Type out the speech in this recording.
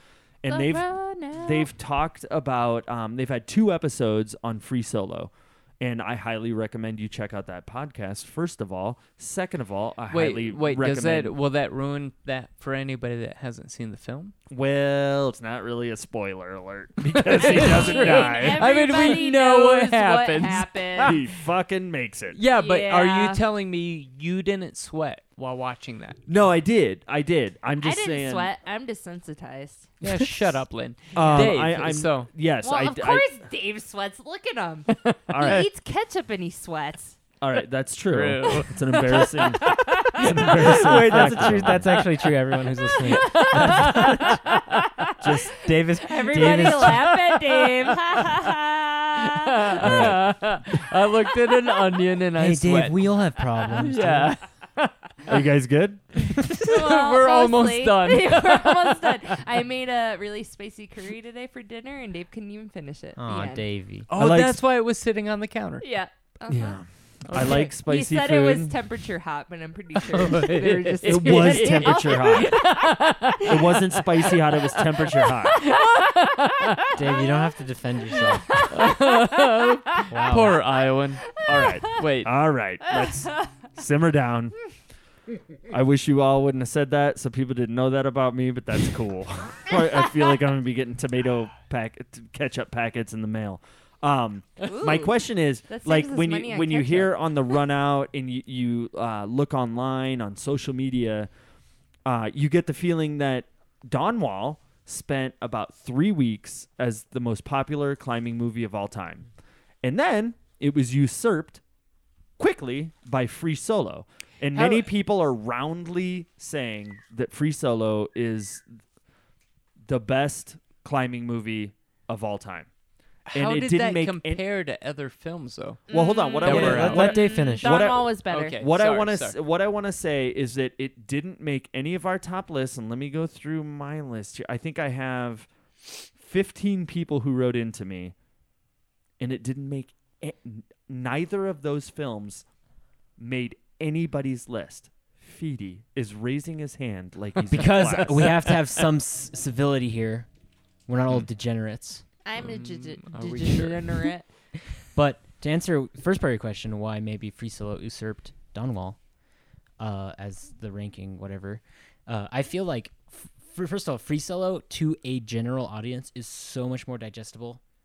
And The they've Run Out. they've talked about um they've had two episodes on Free Solo. And I highly recommend you check out that podcast. First of all, second of all, I highly Wait, wait. recommend. Does that will that ruin that for anybody that hasn't seen the film? well, it's not really a spoiler alert because he doesn't die. I mean, Everybody we know knows what happens. happened. he fucking makes it. Yeah, but are Yeah. you telling me you didn't sweat while watching that? No, I did. I did. I'm I just didn't saying. sweat. I'm desensitized. Yeah, shut up, Lynn. Um, Dave, I, I'm, so yes. well, I, of I- course Dave sweats. Look at him. all He right. eats ketchup and he sweats. All right. That's true. True. It's an embarrassing. it's an embarrassing Wait, that's fact. a true. That's actually true. Everyone who's listening, just Davis. Everybody Davis. laugh at Dave. Ha, ha, ha. I looked at an onion and I Hey, sweat. Dave, we all have problems. yeah, Are you guys good? Well, We're almost mostly. done. We're almost done. I made a really spicy curry today for dinner, and Dave couldn't even finish it. The Aw, end. Davey. I oh, like- that's why it was sitting on the counter. Yeah. Uh-huh. Yeah. I Okay. like spicy he said food. Oh, it was temperature hot, but I'm pretty sure they were just It was temperature hot. it wasn't spicy hot. It was temperature hot. Dave, you don't have to defend yourself. wow. Poor Iowan. All right. Wait, All right. Let's simmer down. I wish you all wouldn't have said that, so people didn't know that about me. But that's cool. I I feel like I'm gonna be getting tomato pack t- ketchup packets in the mail. Um, my Ooh. question is, That saves like us when money you on when you ketchup. hear on the run out and you you uh, look online on social media, uh, you get the feeling that Don Wall spent about three weeks as the most popular climbing movie of all time, and then it was usurped quickly by Free Solo. And How- many people are roundly saying that Free Solo is the best climbing movie of all time. How and it did didn't that make compare to other films, though? Well, hold on. What I That want were to out? Dawn What I- Hall was better. Eh, Okay, what I sorry, want to sorry. what I want to say is that it didn't make any of our top lists. And let me go through my list here. I think I have fifteen people who wrote into me, and it didn't make a- neither of those films made anybody's list. Feedy is raising his hand like he's in because uh, class. we have to have some s- civility here. We're not all degenerates. I'm Mm, a dege- are we sure? degenerate. But to answer the first part of your question, why maybe Free Solo usurped Dunwall uh, as the ranking, whatever, uh, I feel like, f- f- first of all, Free Solo to a general audience is so much more digestible